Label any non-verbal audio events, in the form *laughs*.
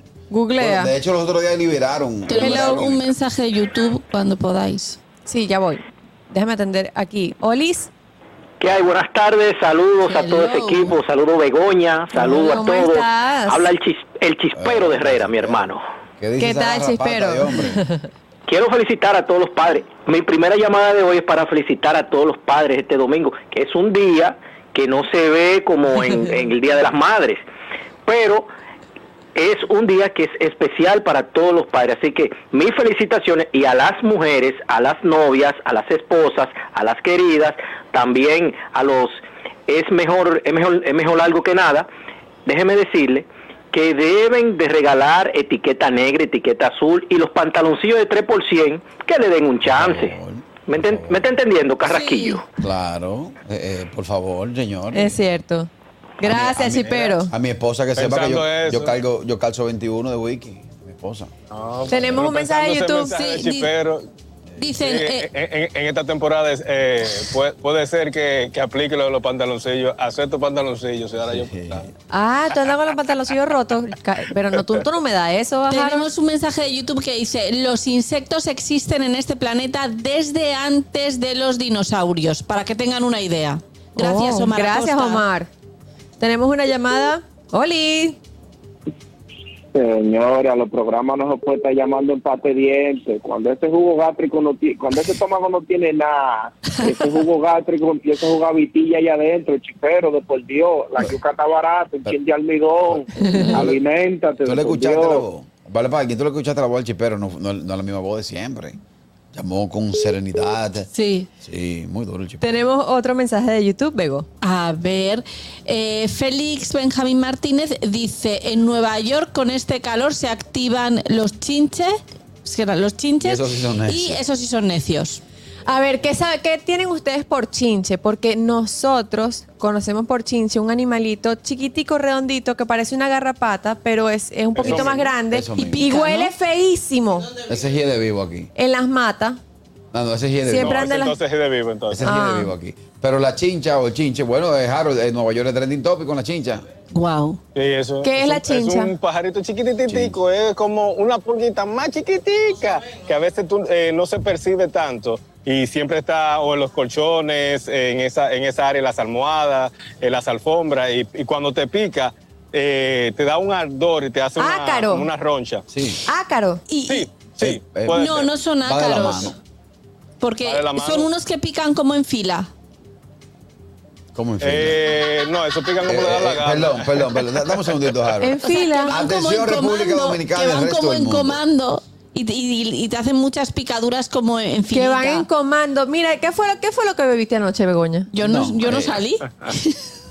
Googlea. Bueno, de hecho, los otros días liberaron. Tenemos liberaron- un mensaje de YouTube cuando podáis. Sí, ya voy. Déjame atender aquí. Olis. ¿Qué hay? Buenas tardes, saludos a todo ese Hello. equipo, saludos Begoña, saludos a ¿Cómo todos. estás? Habla el, chis- el chispero de Herrera, mi hermano. ¿Qué, dice ¿Qué esa tal, garrapata Chispero? de hombre? Quiero felicitar a todos los padres. Mi primera llamada de hoy es para felicitar a todos los padres este domingo, que es un día que no se ve como *laughs* en, en el Día de las Madres, pero es un día que es especial para todos los padres. Así que mis felicitaciones y a las mujeres, a las novias, a las esposas, a las queridas, también a los... Es mejor, es mejor, es mejor algo que nada. Déjeme decirle que deben de regalar etiqueta negra, etiqueta azul y los pantaloncillos de 3% que le den un chance. Por favor, ¿Me, enten- por me está entendiendo, Carrasquillo? Sí. Claro. eh, eh, por favor, señor. Es cierto. A Gracias, mi- Chipero. A mi esposa que sepa que yo, Pensando eso. yo cargo, yo calzo 21 de wiki. Mi esposa. Tenemos un mensaje de YouTube, sí, di- Dicen, Dicen, eh, en, en esta temporada es, eh, puede, puede ser que, que aplique lo de los pantaloncillos. Hacer tus pantaloncillos, señora yo. Ah, tú andas con los pantaloncillos rotos. Ca- Pero no, tú, tú no me das eso, Harold. Tenemos un mensaje de YouTube que dice, los insectos existen en este planeta desde antes de los dinosaurios, para que tengan una idea. Gracias, Oh, Omar. Gracias, Acosta. Omar. Tenemos una llamada. Oli. Señora, los programas no se puede estar llamando empate de dientes. Cuando ese jugo gástrico no tiene, cuando ese estómago no tiene nada, *laughs* ese jugo gástrico empieza a jugar vitilla allá adentro, chipero, de por Dios, la yuca está barata, un chin *laughs* de almidón, alimentate, Tú de le por escuchaste la Dios. voz. Vale, para quien tú le escuchaste la voz al chipero, no, no, no es la misma voz de siempre. Llamó con serenidad. Sí. Sí, muy duro el chipero. Tenemos otro mensaje de YouTube, Bego. A ver, eh, Félix Benjamín Martínez dice, en Nueva York con este calor se activan los chinches. ¿sí eran los chinches. Y esos sí son necios. Y esos sí son necios. A ver, ¿qué, sabe- ¿qué tienen ustedes por chinche? Porque nosotros conocemos por chinche un animalito chiquitico, redondito, que parece una garrapata, pero es, es un poquito más mismo, grande eso y, mismo. y huele ¿no? feísimo Ese es de vivo aquí. en las matas. No, no, ese es de vivo. Siempre No, anda ese la- entonces es de vivo, Ese entonces. es Ah. de vivo aquí. Pero la chincha o el chinche, bueno, es Harold, en Nueva York es trending topic con la chincha. Wow. Sí, eso- ¿Qué es la eso- chincha? Es un pajarito chiquititico, es como una pulguita más chiquitica, que a veces tú, eh, no se percibe tanto. Y siempre está o en los colchones, en esa, en esa área, en las almohadas, en las alfombras. Y, y cuando te pica, eh, te da un ardor y te hace una, Ácaro. como una roncha. Sí. Ácaro. Y, Sí, sí. Eh, puede no, ser. no son Va de la ácaros. mano. Porque Va de la mano. son unos que pican como en fila. ¿Cómo en fin? Eh, no, eso pica como Eh, le da la eh, gana. perdón, perdón, perdón. Dame un *laughs* segundito, En Harold. fila. Van como en Atención, República comando, Dominicana que y el van resto como del en mundo. comando y, te- y- y te hacen muchas picaduras como en Que van filita. en comando. Mira, ¿qué fue, lo- ¿qué fue lo que bebiste anoche, Begoña? yo no, No, yo no eh. salí.